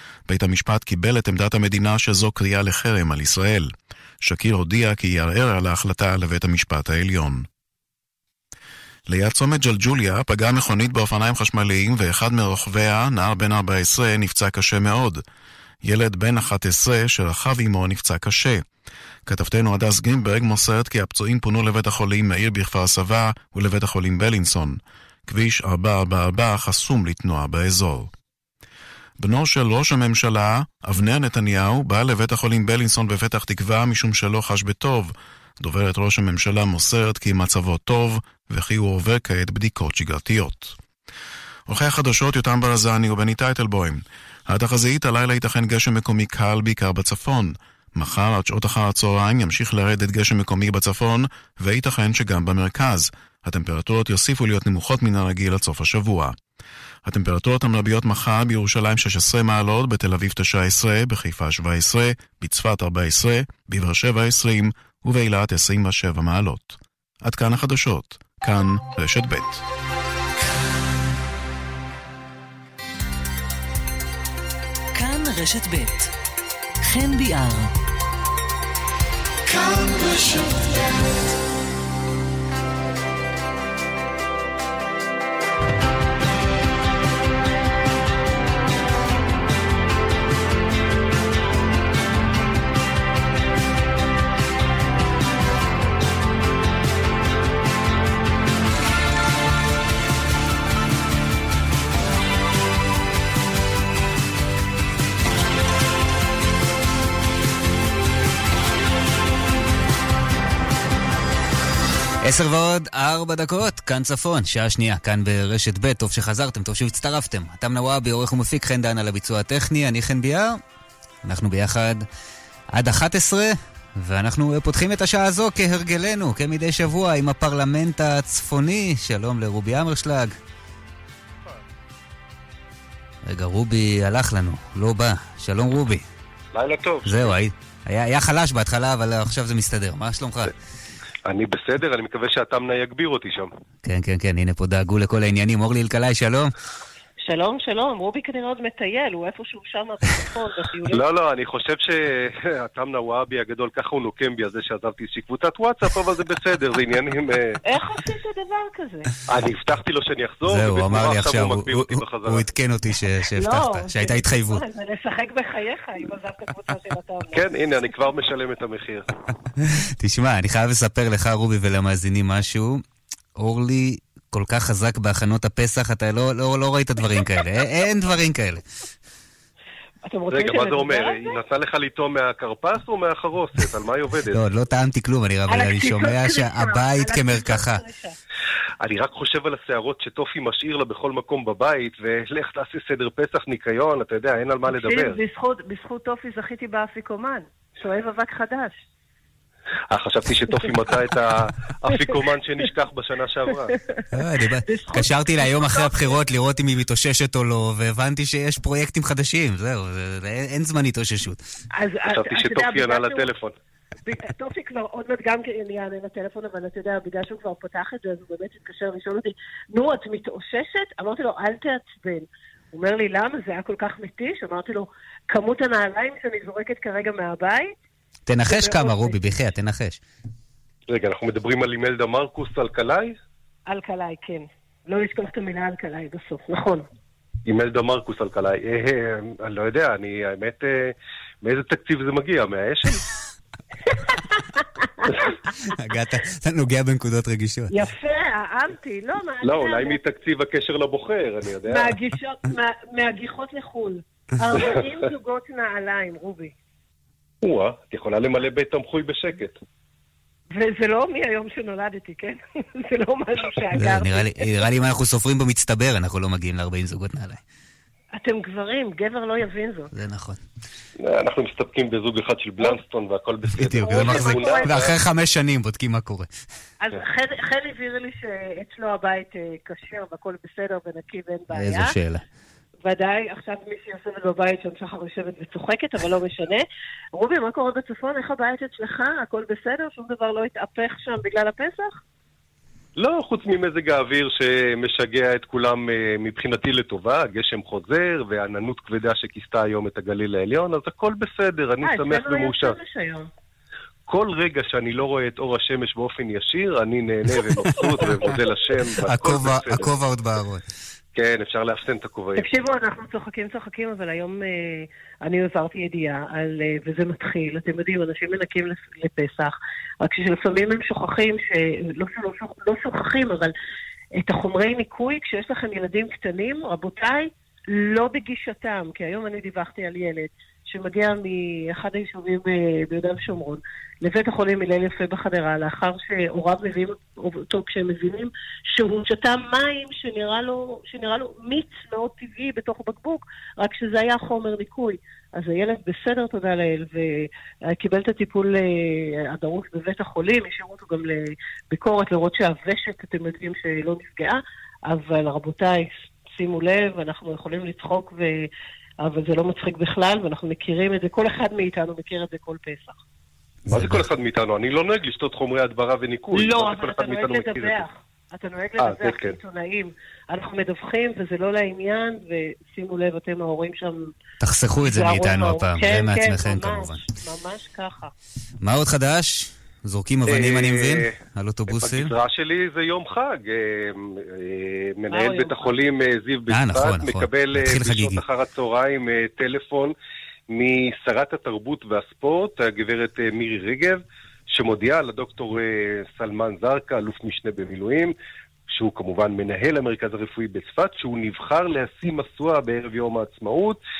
בית המשפט קיבל את עמדת המדינה שזו קריאה לחרם על ישראל. שקיר הודיע כי יערער על ההחלטה לבית המשפט העליון. ליד צומת ג'לג'וליה פגעה מכונית באופניים חשמליים ואחד מרוכביה, נער בן 14, נפצע קשה מאוד. ילד בן 11 שרכב עמו נפצע קשה. כתבתנו הדס גרינברג מוסרת כי הפצועים פונו לבית החולים מאיר בכפר סבא ולבית החולים בלינסון. כביש 444 חסום לתנועה באזור. בנו של ראש הממשלה, אבנר נתניהו, בא לבית החולים בלינסון בפתח תקווה משום שלא חש בטוב. דוברת ראש הממשלה מוסרת כי מצבו טוב, וכי הוא עובר כעת בדיקות שגרתיות. עורכי החדשות יותם ברזני ובני טייטלבוים. התחזית, הלילה ייתכן גשם מקומי קל בעיקר בצפון. מחר עד שעות אחר הצהריים ימשיך לרדת גשם מקומי בצפון, וייתכן שגם במרכז. הטמפרטורות יוסיפו להיות נמוכות מן הרגיל עד סוף השבוע. הטמפרטורות המרביות מחר בירושלים 16 מעלות, בתל אביב 19, בחיפה 17, בצפת 14, בבאר שבע 20 ובאילת 27 מעלות. עד כאן החדשות, כאן רשת ב'. כאן רשת ב' חן ביאר. כאן רשת ב' עשר ועוד ארבע דקות, כאן צפון, שעה שנייה, כאן ברשת ב', טוב שחזרתם, טוב שהצטרפתם. אתם נוואבי, עורך ומפיק, חן דן על הביצוע הטכני, אני חן ביאר. אנחנו ביחד עד 11, ואנחנו פותחים את השעה הזו כהרגלנו, כמדי שבוע, עם הפרלמנט הצפוני. שלום לרובי אמרשלג. רגע, רובי הלך לנו, לא בא. שלום רובי. לילה טוב. זהו, היה, היה חלש בהתחלה, אבל עכשיו זה מסתדר. מה שלומך? אני בסדר, אני מקווה שהתמנה יגביר אותי שם. כן, כן, כן, הנה פה דאגו לכל העניינים. אורלי אלקלעי, שלום. שלום, שלום, רובי כנראה עוד מטייל, הוא איפשהו שם בצפון, בטיולים. לא, לא, אני חושב שהתמנה וואבי הגדול, ככה הוא נוקם בי על זה שעזבתי איזושהי קבוצת וואטסאפ, אבל זה בסדר, זה עניינים... אה, איך עשית דבר כזה? אני הבטחתי לו שאני אחזור, זהו, הוא אמר לי עכשיו, הוא עדכן אותי ש- לא, שהבטחת, שהייתה זה- התחייבות. זה לשחק בחייך, אם עזבת קבוצה של התמנה. כן, הנה, אני כבר משלם את המחיר. תשמע, אני חייב לספר לך, רובי, ולמאזינים משהו. אורלי כל כך חזק בהכנות הפסח, אתה לא, לא, לא ראית דברים כאלה. אין- אין דברים כאלה. אתם רוצים רגע, מה זה אומר? היא נתנה לך לטעום מהכרפס או מהחרוסת? על מה היא עובדת? לא, לא טעמתי כלום, אני, אבל אני שומע שהבית כמרקחה. אני רק חושב על השערות שטופי משאיר לה בכל מקום בבית, ולך תעשה סדר פסח, ניקיון, אתה יודע, אין על מה לדבר. בזכות טופי זכיתי באפיקומן, שואב אבק חדש. אה, חשבתי שטופי מצא את האפיקומן שנשכח בשנה שעברה. אה, התקשרתי לה יום אחרי הבחירות לראות אם היא מתאוששת או לא, והבנתי שיש פרויקטים חדשים, זהו, זה- זה- אין זמן התאוששות. אז חשבתי שטופי שהוא- לטלפון. טופי כבר עוד מעט גם כן יענה לטלפון, אבל אתה יודע, בגלל שהוא כבר פתח את זה, אז הוא באמת התקשר לשאול אותי, נו, את מתאוששת? אמרתי לו, אל תעצבן. הוא אומר לי, למה? זה היה כל כך מתיש? אמרתי לו, כמות הנעליים שאני זורקת כרגע מהבית? תנחש כמה, מאוד רובי, בחייאת, תנחש. רגע, אנחנו מדברים על אימלדה מרקוס אלקלעי? אלקלעי, כן. לא לשכוח את המילה אלקלעי בסוף, נכון. אימלדה מרקוס אלקלעי. אה, אני לא יודע, אני, האמת, אה, מאיזה תקציב זה מגיע? מהאשל? הגעת, אתה נוגע בנקודות רגישות. יפה, אהבתי. לא, מה... לא, אולי מתקציב הקשר לבוחר, אני יודע. מהגיחות לחו"ל. 40 זוגות נעליים, רובי. או-אה, את יכולה למלא בית תמחוי בשקט. וזה לא מהיום שנולדתי, כן? זה לא משהו שאגרתי. נראה לי- אם אנחנו סופרים במצטבר, אנחנו לא מגיעים ל-40 זוגות נעליים. אתם גברים, גבר לא יבין זאת. זה נכון. אנחנו מסתפקים בזוג אחד של בלנסטון והכל בסדר. בדיוק, זה מחזיק. ואחרי חמש שנים בודקים מה קורה. אז חל הבהיר לי שאצלו הבית אה, כשר והכל בסדר ונקי ואין בעיה. איזו שאלה. ודאי, עכשיו מישהי יושבת בבית שם שחר יושבת וצוחקת, אבל לא משנה. רובי, מה קורה בצפון? איך הבית אצלך? הכל בסדר? שום דבר לא התהפך שם בגלל הפסח? לא, חוץ ממזג האוויר שמשגע את כולם אה, מבחינתי לטובה, הגשם חוזר ועננות כבדה שכיסתה היום את הגליל העליון, אז הכל בסדר, אני אה, שמח ומאושר. כל רגע שאני לא רואה את אור השמש באופן ישיר, אני נהנה ומבסוט ומודה לשם. הכובע עוד בארון. כן, אפשר לאפסן את הכובעים. תקשיבו, אנחנו צוחקים צוחקים, אבל היום אה, אני העברתי ידיעה על, אה, וזה מתחיל, אתם יודעים, אנשים מנקים לפ- לפסח, רק שלפעמים הם שוכחים, שלא שלא שוכ- לא שוכחים, אבל את החומרי ניקוי, כשיש לכם ילדים קטנים, רבותיי, לא בגישתם, כי היום אני דיווחתי על ילד שמגיע מאחד היישובים אה, ביהודה ושומרון לבית החולים הלל יפה בחדרה, לאחר שהוריו מביאים אותו כשהם מבינים שהוא שתה מים שנראה לו, שנראה לו מיץ מאוד טבעי בתוך בקבוק, רק שזה היה חומר ניקוי. אז הילד בסדר, תודה לאל, וקיבל את הטיפול אה, הדרוש בבית החולים, השאירו אותו גם לביקורת, לראות שהוושט, אתם יודעים, שלא נפגעה, אבל רבותיי, שימו לב, אנחנו יכולים לצחוק. אבל זה לא מצחיק בכלל, ואנחנו מכירים את זה, כל אחד מאיתנו מכיר את זה כל פסח. מה זה כל אחד מאיתנו? אני לא נוהג לשתות חומרי הדברה וניקוי. לא, אבל אתה נוהג? לדווח. אתה נוהג אה, לדווח כן. לעיתונאים. אנחנו מדווחים, וזה לא לעניין, ושימו לב, אתם ההורים שם... תחסכו את זה מאיתנו. הפעם, כן, זה כן, מעצמכם ממש, כמובן. ממש ככה. מה עוד חדש? זורקים אבנים, אני מבין? אה, על אוטובוסים? בגזרה שלי זה יום חג. מנהל בית? החולים זיו בצפת. מקבל בשעות. אחר הצהריים אה, טלפון משרת התרבות והספורט, הגברת אה, מירי רגב, שמודיעה לדוקטור סלמן זרקא, אלוף משנה במילואים, שהוא כמובן מנהל המרכז הרפואי בצפת, שהוא נבחר להשיא משואה בערב יום העצמאות.